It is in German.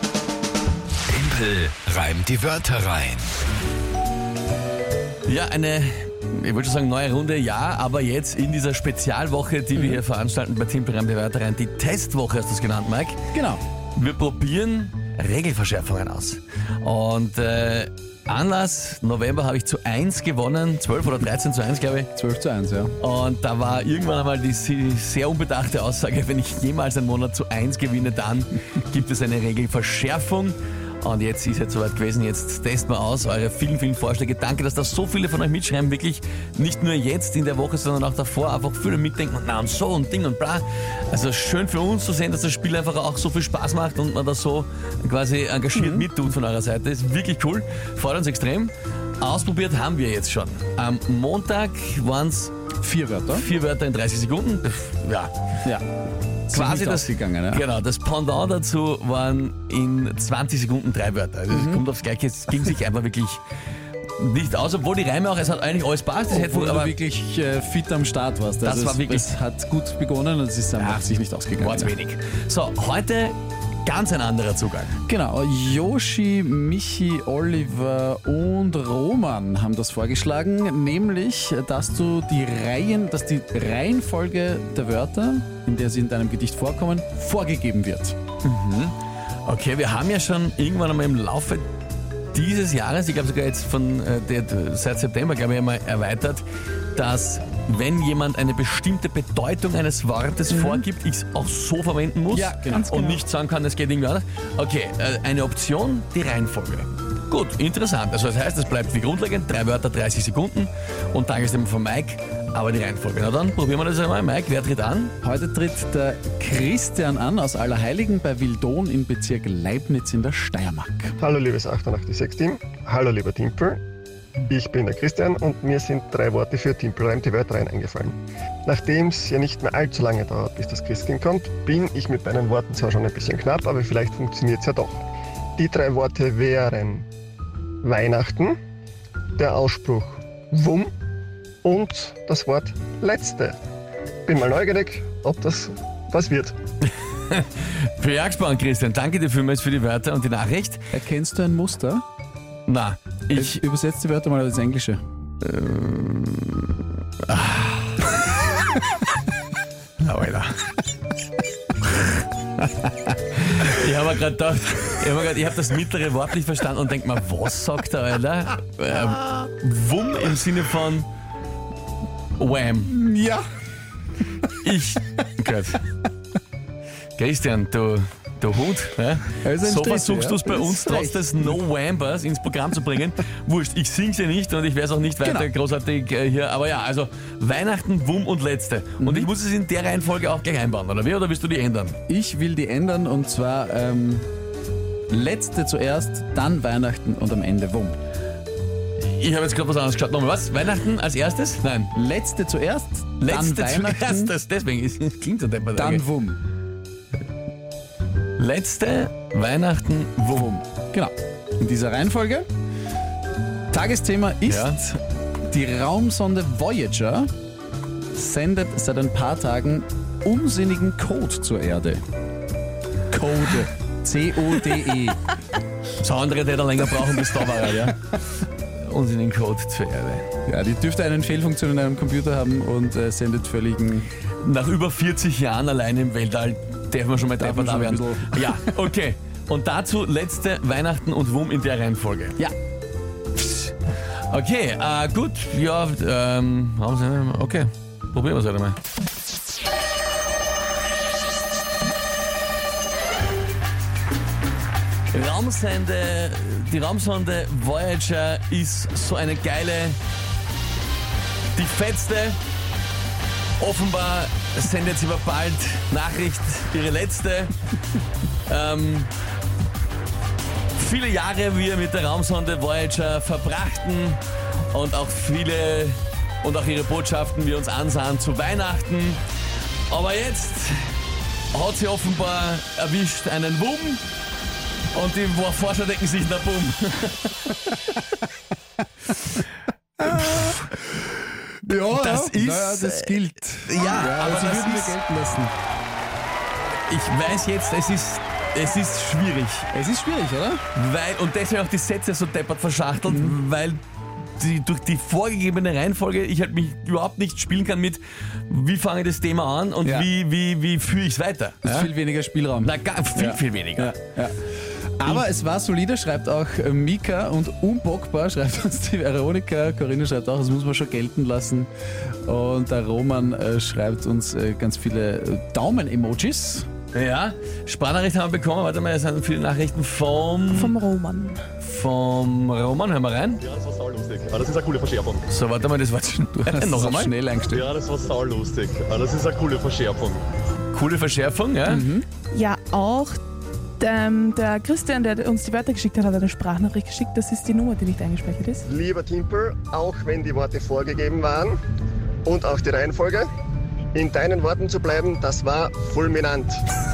Tempel reimt die Wörter rein. Ja, eine, ich wollte schon sagen neue Runde, ja, aber jetzt in dieser Spezialwoche, die wir hier veranstalten bei Timpelreim der Wörter rein, die Testwoche hast du es genannt, Mike. Genau. Wir probieren Regelverschärfungen aus. Und äh, Anlass, November habe ich zu 1 gewonnen, 12 oder 13 zu 1, glaube ich. 12 zu 1, ja. Und da war irgendwann einmal die sehr unbedachte Aussage, wenn ich jemals einen Monat zu 1 gewinne, dann gibt es eine Regelverschärfung. Und jetzt ist es soweit gewesen, jetzt testen wir aus eure vielen, vielen Vorschläge. Danke, dass da so viele von euch mitschreiben, wirklich nicht nur jetzt in der Woche, sondern auch davor einfach viele mitdenken und na und so und Ding und bla. Also schön für uns zu sehen, dass das Spiel einfach auch so viel Spaß macht und man das so quasi engagiert mittut von eurer Seite. Ist wirklich cool, freut uns extrem. Ausprobiert haben wir jetzt schon. Am Montag waren es Vier Wörter. vier Wörter in 30 Sekunden. Ja, Ja. Quasi das, ausgegangen, ja. genau, das Pendant dazu waren in 20 Sekunden drei Wörter. Also Mhm. es kommt aufs Gleiche, es ging sich einfach wirklich nicht aus, obwohl die Reime auch, es hat eigentlich alles passt, es hätte Obwohl aber du wirklich äh, fit am Start warst. Das Also war es, wirklich- Es hat gut begonnen und es ist einfach sich nicht ausgegangen. war zu wenig. So, heute ganz ein anderer Zugang. Genau, Yoshi, Michi, Oliver und Roman haben das vorgeschlagen, nämlich, dass du die Reihen, dass die Reihenfolge der Wörter, in der sie in deinem Gedicht vorkommen, vorgegeben wird. Okay, wir haben ja schon irgendwann einmal im Laufe dieses Jahres, ich glaube sogar jetzt von äh, seit September, glaube ich, einmal erweitert, dass wenn jemand eine bestimmte Bedeutung eines Wortes vorgibt, ich es auch so verwenden muss Mhm. Ja, genau. Ganz und genau. nicht sagen kann, es geht irgendwie anders. Okay, äh, eine Option, die Reihenfolge. Gut, interessant. Also das heißt, es bleibt wie grundlegend, drei Wörter, 30 Sekunden und Tagesthema von Mike, aber die Reihenfolge. Na dann probieren wir das einmal. Mike, wer tritt an? Heute tritt der Christian an aus Allerheiligen bei Wildon im Bezirk Leibniz in der Steiermark. Hallo liebes 886-Team, hallo lieber Timpel. Ich bin der Christian und mir sind drei Worte für Timpelreim die Wörter rein eingefallen. Nachdem es ja nicht mehr allzu lange dauert, bis das Christkind kommt, bin ich mit meinen Worten zwar schon ein bisschen knapp, aber vielleicht funktioniert es ja doch. Die drei Worte wären Weihnachten, der Ausspruch Wumm und das Wort Letzte. Bin mal neugierig, ob das was wird. Für Jagdsparen, Christian. Danke dir vielmals für die Wörter und die Nachricht. Erkennst du ein Muster? Na, ich, Ich übersetze die Wörter mal ins Englische. Alter. Ich habe gerade gedacht, ich habe hab das mittlere Wort nicht verstanden und denke mir, was sagt der Alter? Ähm, Wumm im Sinne von Wham. Ja. Ich. Gut. Christian, du, du Hund. Ja? Ein So versuchst ja. du es bei uns trotz recht. des No Wampers ins Programm zu bringen. Wurscht, ich sing's ja nicht und ich werde es auch nicht weiter Genau. großartig äh, hier. Aber ja, also Weihnachten, Wumm und Letzte. Mhm. Und ich muss es in der Reihenfolge auch gleich einbauen, oder wie? Oder willst du die ändern? Ich will die ändern und zwar ähm, letzte zuerst, dann Weihnachten und am Ende Wumm. Ich habe jetzt gerade was anderes geschaut. Nochmal was? Weihnachten als erstes? Nein. Letzte zuerst, Letzte dann Weihnachten, zuerst. Das, deswegen ist, klingt so deppert. dann Wumm. Letzte, Weihnachten. Wumm. Genau. In dieser Reihenfolge. Tagesthema ist Ja. die Raumsonde Voyager sendet seit ein paar Tagen unsinnigen Code zur Erde. Code. C-O-D-E. So andere, die da länger brauchen, bis da war, ja. Unsinnigen Code zur Erde. Ja, die dürfte eine Fehlfunktion in einem Computer haben und äh, sendet völligen. Nach über 40 Jahren allein im Weltall darf man schon mal deppert man da werden. Ja, okay. Und dazu letzte Weihnachten und Wumm in der Reihenfolge. Ja, Okay, äh, gut. Ja, ähm, haben Sie, okay. Probieren wir es halt einmal. Raumsonde, die Raumsonde Voyager ist so eine geile, die fetzte. Offenbar sendet sie aber bald Nachricht, ihre letzte. ähm, viele Jahre wir mit der Raumsonde Voyager verbrachten und auch viele und auch ihre Botschaften wir uns ansahen zu Weihnachten. Aber jetzt hat sie offenbar erwischt einen Wumm und die Forscher denken sich, na bumm. Ja, Das ist, naja, das gilt. Ja, aber sie das würden wir ist- gelten lassen. ich weiß jetzt, es ist, es ist schwierig. Es ist schwierig, oder? Weil, und deswegen auch die Sätze so deppert verschachtelt, weil die, durch die vorgegebene Reihenfolge ich halt mich überhaupt nicht spielen kann mit, wie fange ich das Thema an und Ja. wie, wie, wie führe ich es weiter. Es ist viel weniger Spielraum. Na, gar, viel, Ja. viel weniger. Aber es war solide, schreibt auch Mika und unbockbar, schreibt uns die Veronika. Corinna schreibt auch, das muss man schon gelten lassen. Und der Roman äh, schreibt uns äh, ganz viele äh, Daumen-Emojis. Ja, Sprachnachricht haben wir bekommen. Warte mal, es sind viele Nachrichten vom, Vom Roman. vom Roman. Hören wir rein. Ja, das war saulustig. Ah, Das ist eine coole Verschärfung. So, warte mal, das war schon. Das Noch ist einmal. schnell eingestellt. Ja, das war saulustig. Ah, Das ist eine coole Verschärfung. Coole Verschärfung, ja. Ja, auch ähm, der Christian, der uns die Wörter geschickt hat, hat eine Sprachnachricht geschickt. Das ist die Nummer, die nicht eingespeichert ist. Lieber Timpel, auch wenn die Worte vorgegeben waren und auch die Reihenfolge, in deinen Worten zu bleiben, das war fulminant.